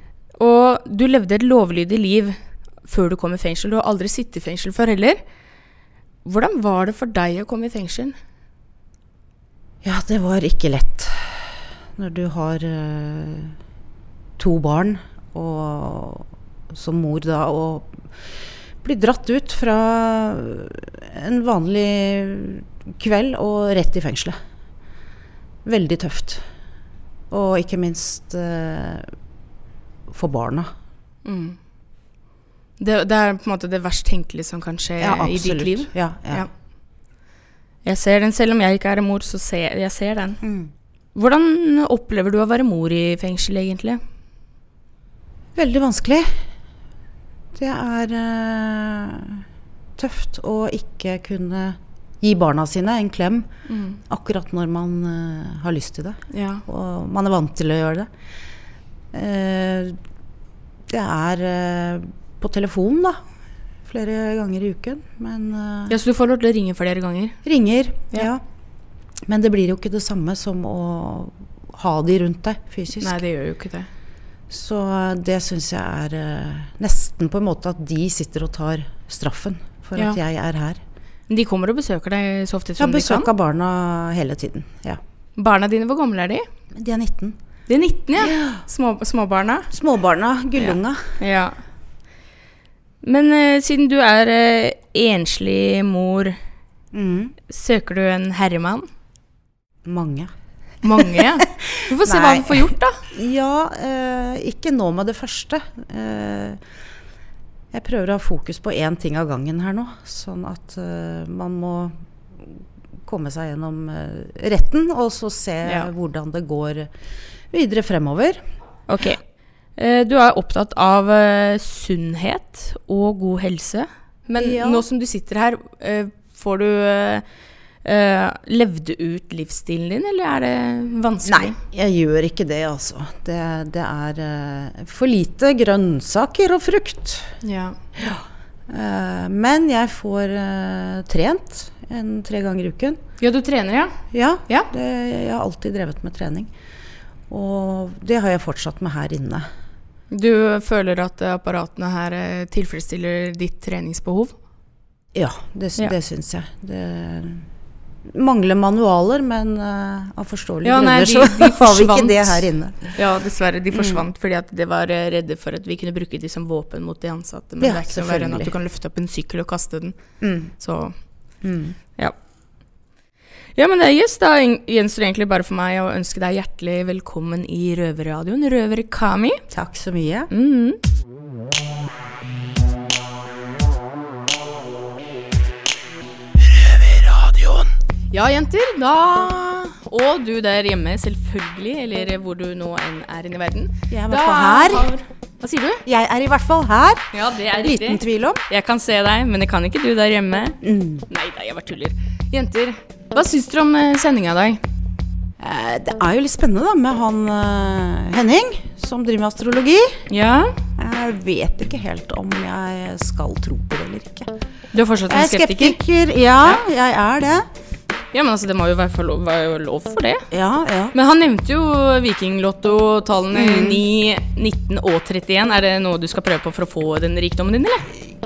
Og du levde et lovlydig liv før du kom i fengsel. Du har aldri sittet i fengsel før heller. Hvordan var det for deg å komme i fengsel? Ja, det var ikke lett. Når du har eh, to barn, og som mor da, og blir dratt ut fra en vanlig kveld og rett i fengselet. Veldig tøft. Og ikke minst eh, for barna. Mm. Det, det er på en måte det verst tenkelige som kan skje Ja, i ditt absolutt. liv. Ja, ja. Jeg ser den, selv om jeg ikke er mor, så ser jeg ser den. Hvordan opplever du å være mor i fengsel, egentlig? Veldig vanskelig. Det er eh, tøft å ikke kunne gi barna sine en klem Mm. akkurat når man eh, har lyst til det. Ja. Og man er vant til å gjøre det. Eh, det er eh, på telefon, da. Flere ganger i uken. Men eh, Ja, Så du får lov til å ringe flere ganger? Ringer, ja. Men det blir jo ikke det samme som å ha de rundt deg fysisk. Nei, det gjør jo ikke det. Så det syns jeg er eh, nesten på en måte at de sitter og tar straffen for Ja. at jeg er her. Men De kommer og besøker deg så ofte Jeg har som besøk de av barna hele tiden. Ja. kan? Barna dine, hvor gamle er de? De er 19. De er 19, ja. Små, småbarna. Småbarna, gullunga. Ja. ja. Men eh, siden du er eh, enslig mor, søker du en herremann? Mm. Mange. Mange, ja. Vi får se hva Nei. vi får gjort, da. Ja, eh, ikke nå med det første. Eh, jeg prøver å ha fokus på én ting av gangen her nå, sånn at eh, man må komme seg gjennom eh, retten, og så se Ja. hvordan det går videre fremover. Ok. Eh, Du er opptatt av eh, sunnhet og god helse. Men Ja. nå som du sitter her, eh, får du eh, eh, Levde ut livsstilen din, eller er det vanskelig? Nei, jeg gjør ikke det, altså. Det, det er eh, for lite grønnsaker og frukt. Ja. Eh, men jeg får eh, trent en tre ganger i uken. ja, du trener, ja? Ja, Det, jeg har alltid drevet med trening. Og det har jeg fortsatt med her inne. Du føler at eh, apparatene her eh, tilfredsstiller ditt treningsbehov? Ja, det, sy- Ja. det syns jeg. Det mangler manualer, men eh, av forståelige Ja, nei, grunner de, så de har vi forsvant. ikke det her inne. Ja, dessverre. De Mm. forsvant fordi at de var eh, redde for at vi kunne bruke de som våpen mot de ansatte. Men Ja, det er ikke noe verre enn at selvfølgelig. du kan løfte opp en sykkel og kaste den. Mm. Så Mm. ja. Ja, men det er yes, da en- gjenstår egentlig bare for meg å ønske deg hjertelig velkommen i Røverradioen, Røver Kami. Takk så mye. Mm. Ja, jenter. Da Og du der hjemme, selvfølgelig. Eller hvor du nå enn er inne i verden. Jeg er i Da hvert fall her. har- Hva sier du? Jeg er i hvert fall her. Ja, det er Liten riktig. tvil om. Jeg kan se deg, men det kan ikke du der hjemme. Mm. Nei da, jeg bare tuller. Jenter, hva syns dere om sendinga i dag? Eh, Det er jo litt spennende da med han eh, Henning, som driver med astrologi. Ja. Jeg vet ikke helt om jeg skal tro på det eller ikke. Du er fortsatt en Jeg er skeptiker? skeptiker. Ja, jeg er det. Ja, men altså, det må jo være, for lov, være jo lov for det. Ja, ja. Men han nevnte jo vikinglotto-tallene Mm. 9, 19 og 31. Er det noe du skal prøve på for å få den rikdommen din, eller?